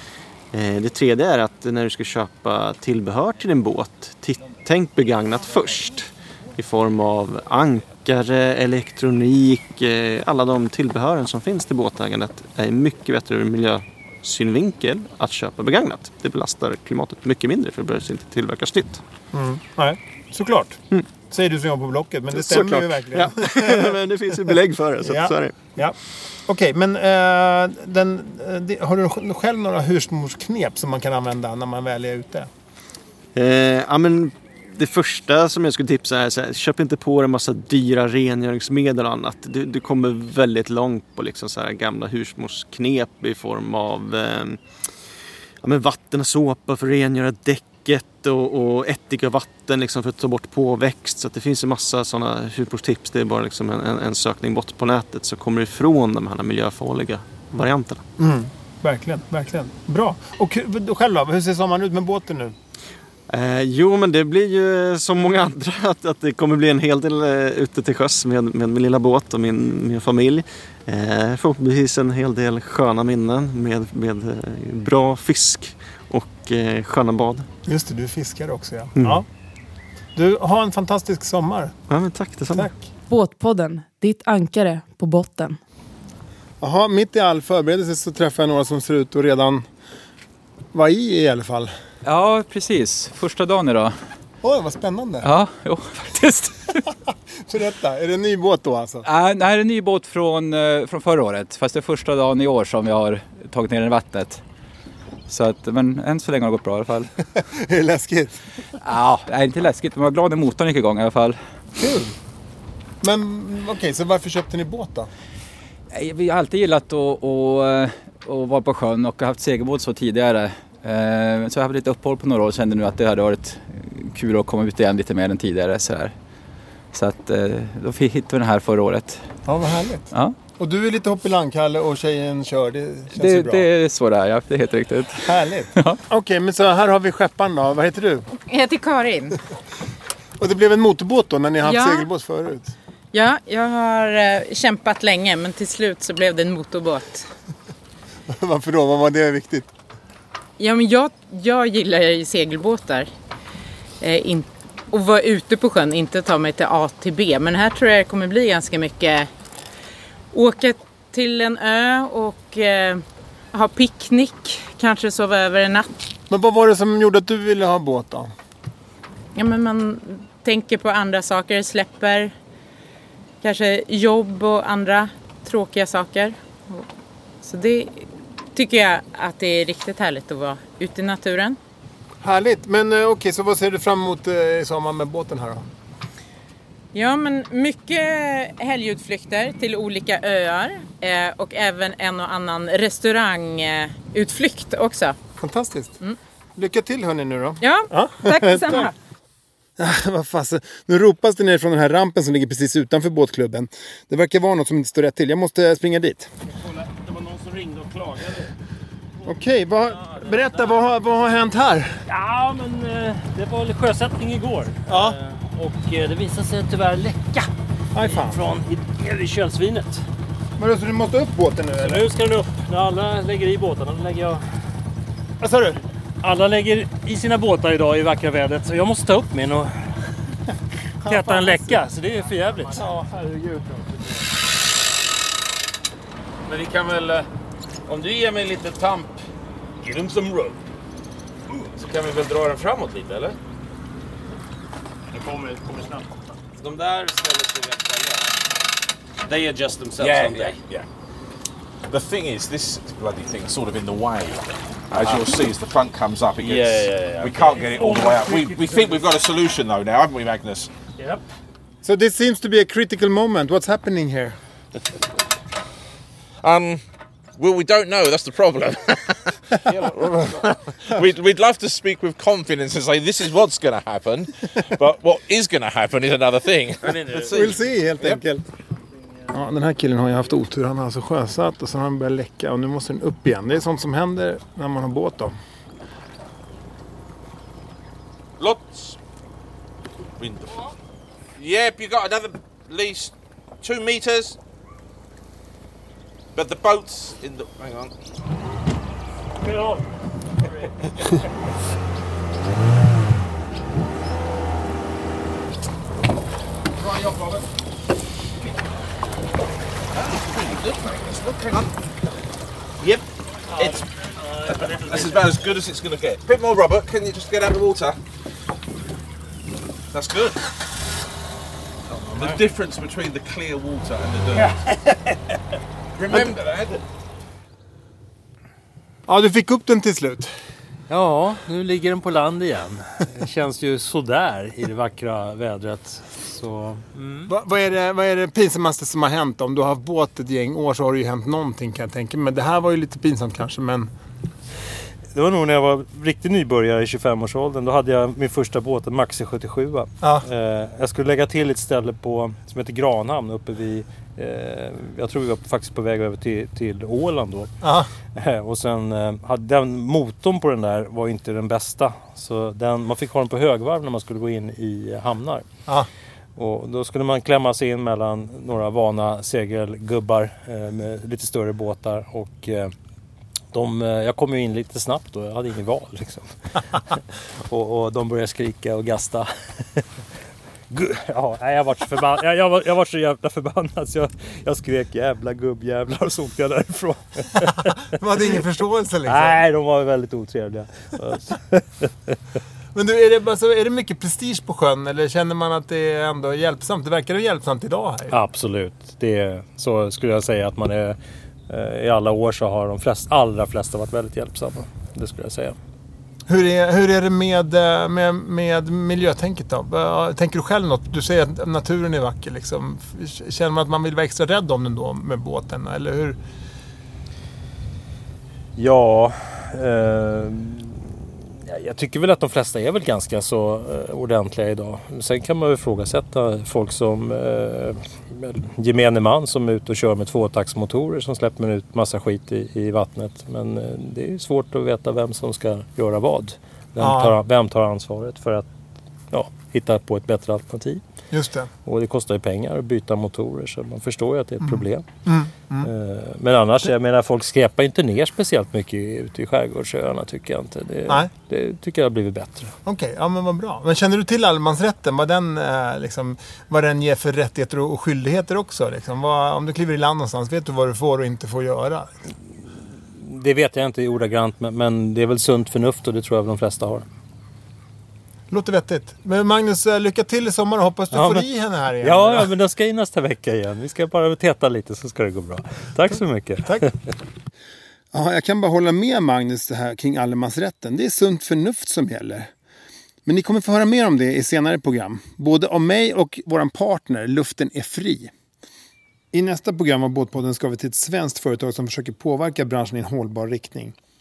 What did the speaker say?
Det tredje är att när du ska köpa tillbehör till din båt, tänk begagnat först. I form av ankare, elektronik, eh, alla de tillbehören som finns till båtägandet är mycket bättre ur miljösynvinkel att köpa begagnat. Det belastar klimatet mycket mindre för det behövs inte tillverkas nytt. Mm. Nej, såklart. Säger du som jobbar på Blocket, men det stämmer Såklart. ju verkligen. Ja. Men det finns ju belägg för det, så att så är det. Ja. Okej, men eh, den, eh, det, har du själv några husmorsknep som man kan använda när man väl är ute? Eh, ja, men det första som jag skulle tipsa är så här, köp inte på dig en massa dyra rengöringsmedel och annat. Du, du kommer väldigt långt på liksom så här gamla husmorsknep i form av eh, ja, men vatten och såpa för att rengöra däcket och, och ättika och vatten liksom för att ta bort påväxt. Så att det finns en massa sådana husmorstips. Det är bara liksom en, en, en sökning bort på nätet så kommer du ifrån de här miljöfarliga varianterna. Mm. Verkligen, verkligen. Bra. Och själv då? Hur ser sommaren ut med båten nu? Eh, jo, men det blir ju som många andra att, att det kommer bli en hel del eh, ute till sjöss med, med min lilla båt och min, min familj. Eh, förhoppningsvis en hel del sköna minnen med, med eh, bra fisk och eh, sköna bad. Just det, du är fiskare också ja. Mm. ja. Du, ha en fantastisk sommar. Ja, men tack detsamma. Tack. Båtpodden, ditt ankare på botten. Jaha, mitt i all förberedelse så träffar jag några som ser ut att redan vara i i alla fall. Ja, precis. Första dagen idag. Oj, vad spännande. Ja, jo, faktiskt. Berätta, är det en ny båt då alltså? Äh, det här är en ny båt från, eh, från förra året. Fast det är första dagen i år som vi har tagit ner den i vattnet. Så att, men än så länge har det gått bra i alla fall. är det läskigt? Ja, det är inte läskigt. Men jag var glad när motorn gick igång i alla fall. Kul! Men okej, så varför köpte ni båt då? Nej, Vi har alltid gillat att, att, att vara på sjön och har haft segelbåt så tidigare. Eh, Så jag har haft lite uppehåll på några år och kände nu att det hade varit kul att komma ut igen lite mer än tidigare. Så, här. så att eh, då fick- hittade vi den här förra året. Ja, vad härligt. Ja, Och du är lite hoppelangkalle och tjejen kör, det känns det, ju bra. det är så det är, ja. Det är helt riktigt. Härligt. Okej, men så här har vi skepparen då. Vad heter du? Jag heter Karin. Och det blev en motorbåt då när ni haft Ja. segelbåt förut? Ja, jag har eh, kämpat länge men till slut så blev det en motorbåt. Varför då? Vad var det viktigt? Ja, men jag, jag gillar ju segelbåtar. Eh, in, och vara ute på sjön, inte ta mig till A till B. Men här tror jag det kommer bli ganska mycket åka till en ö och eh, ha picknick. Kanske sova över en natt. Men vad var det som gjorde att du ville ha båt då? Ja, men man tänker på andra saker, släpper kanske jobb och andra tråkiga saker. Så det tycker jag att det är riktigt härligt att vara ute i naturen. Härligt. Men eh, okej, så vad ser du fram emot eh, i sommar med båten här då? Ja, men mycket helgutflykter till olika öar eh, och även en och annan restaurangutflykt också. Fantastiskt. Lycka till hörni nu då. Ja, tack detsamma. Vad fasen. Nu ropas det ner från den här rampen som ligger precis utanför båtklubben. Det verkar vara något som inte står rätt till. Jag måste springa dit. Som ringde och klagade. Okej, vad, berätta vad, har- vad har hänt här? Ja, men eh, det var väl sjösättning igår. Ja. Eh, Och eh, det visade sig tyvärr läcka Aj fan. från i, i kölsvinet. Vadå, så du måste upp båten nu Så eller? nu ska den upp. När alla lägger i båtarna, då lägger jag... Vad sa du? Alla lägger i sina båtar idag i vackra vädret, så jag måste ta upp min och... tätare än läcka, så det är för jävligt. Ja, herregud. Men vi kan väl... eh, Om du ger mig lite tamp, give them some rope. Så kan vi väl dra den framåt lite, eller? Det kommer, kommer snabbt. De där ställer sig rätt ställe. They adjust themselves, Yeah, don't yeah, yeah. The thing is, this bloody thing is sort of in the way. As you'll see, as the front comes up, it gets. Yeah, yeah, yeah, We okay. can't get it all the way up. We, we think we've got a solution though now, haven't we, Magnus? Yep. So this seems to be a critical moment. What's happening here? Um, well, we don't know. That's the problem. we'd, we'd love to speak with confidence and say this is what's going to happen, but what is going to happen is another thing. We'll see helt enkelt. Ja, den här killen har ju haft otur. Han har alltså sjösatt och sen har han börjat läcka och nu måste den upp igen. Det är sånt som händer när man har båt då. Lots. Wind. Yep, you got another at least two meters. But the boat's in the. Hang on. Get on. right off, Robert. That's pretty good, Magnus. Look, hang on. Yep, it's. That's about as good as it's going to get. bit more, Robert. Can you just get out of the water? That's good. The difference between the clear water and the dirt. Remember that. Ja, du fick upp den till slut. Ja, nu ligger den på land igen. Det känns ju sådär i det vackra vädret. Så, mm. Va, vad, är det, vad är det pinsammaste som har hänt? Om du har haft båt ett gäng år så har det ju hänt någonting kan jag tänka mig. Men det här var ju lite pinsamt kanske men... Det var nog när jag var riktig nybörjare i 25-årsåldern. Då hade jag min första båt, en Maxi 77. Ja. Eh, jag skulle lägga till ett ställe på, som heter Granhamn uppe vid... Eh, jag tror vi var faktiskt på väg över till, till Åland då. Ja. Eh, och sen eh, hade den motorn på den där var inte den bästa. Så den, man fick ha den på högvarv när man skulle gå in i hamnar. Ja. Och då skulle man klämma sig in mellan några vana segelgubbar eh, med lite större båtar. Och, eh, de, eh, jag kom ju in lite snabbt då, jag hade ingen val liksom. och, och de började skrika och gasta. Ja, jag var så förbannad. Jag, jag, var, jag var så jävla förbannad så jag, jag skrek jävla gubbjävlar och så åkte jag därifrån. De hade ingen förståelse liksom. Nej, de var väldigt otrevliga. Men du, är det, alltså, är det mycket prestige på sjön eller känner man att det är ändå hjälpsamt? Det verkar ju hjälpsamt idag här. Absolut, det är, så skulle jag säga att man är i alla år så har de flest, allra flesta varit väldigt hjälpsamma. Det skulle jag säga. Hur är, hur är det med, eh, med, med miljötänket då? Tänker du själv något? Du säger att naturen är vacker liksom. Känner man att man vill vara extra rädd om den då med båten? Eller hur? Ja, eh, ja, jag tycker väl att de flesta är väl ganska så eh, ordentliga idag. Sen kan man ju ifrågasätta folk som eh, gemene man som är ute och kör med tvåtaktsmotorer som släpper ut massa skit i, i vattnet. Men eh, det är svårt att veta vem som ska göra vad. Vem, tar, vem tar ansvaret för att ja, hitta på ett bättre alternativ? Just det. Och det kostar ju pengar att byta motorer så man förstår ju att det är ett Mm. problem. Mm, mm. Eh, Men annars, jag menar folk skräpar inte ner speciellt mycket ute i skärgårdsöarna tycker jag inte. Det, Nej. det tycker jag har blivit bättre. Okej, ja men vad bra. Men känner du till allemansrätten? Vad den, eh, liksom, vad den ger för rättigheter och skyldigheter också? Liksom? Vad, om du kliver i land någonstans, vet du vad du får och inte får göra? Det vet jag inte ordagrant men, men det är väl sunt förnuft och det tror jag de flesta har. Låter vettigt. Men Magnus, eh, lycka till i sommar och hoppas du Ja, får men- i henne här igen. Ja, ja, men den ska in nästa vecka igen. Vi ska bara täta lite så ska det gå bra. Tack så mycket. Tack. Ja, jag kan bara hålla med Magnus det här kring allemansrätten. Det är sunt förnuft som gäller. Men ni kommer få höra mer om det i senare program. Både av mig och vår partner Luften är fri. I nästa program av Båtpodden ska vi till ett svenskt företag som försöker påverka branschen i en hållbar riktning.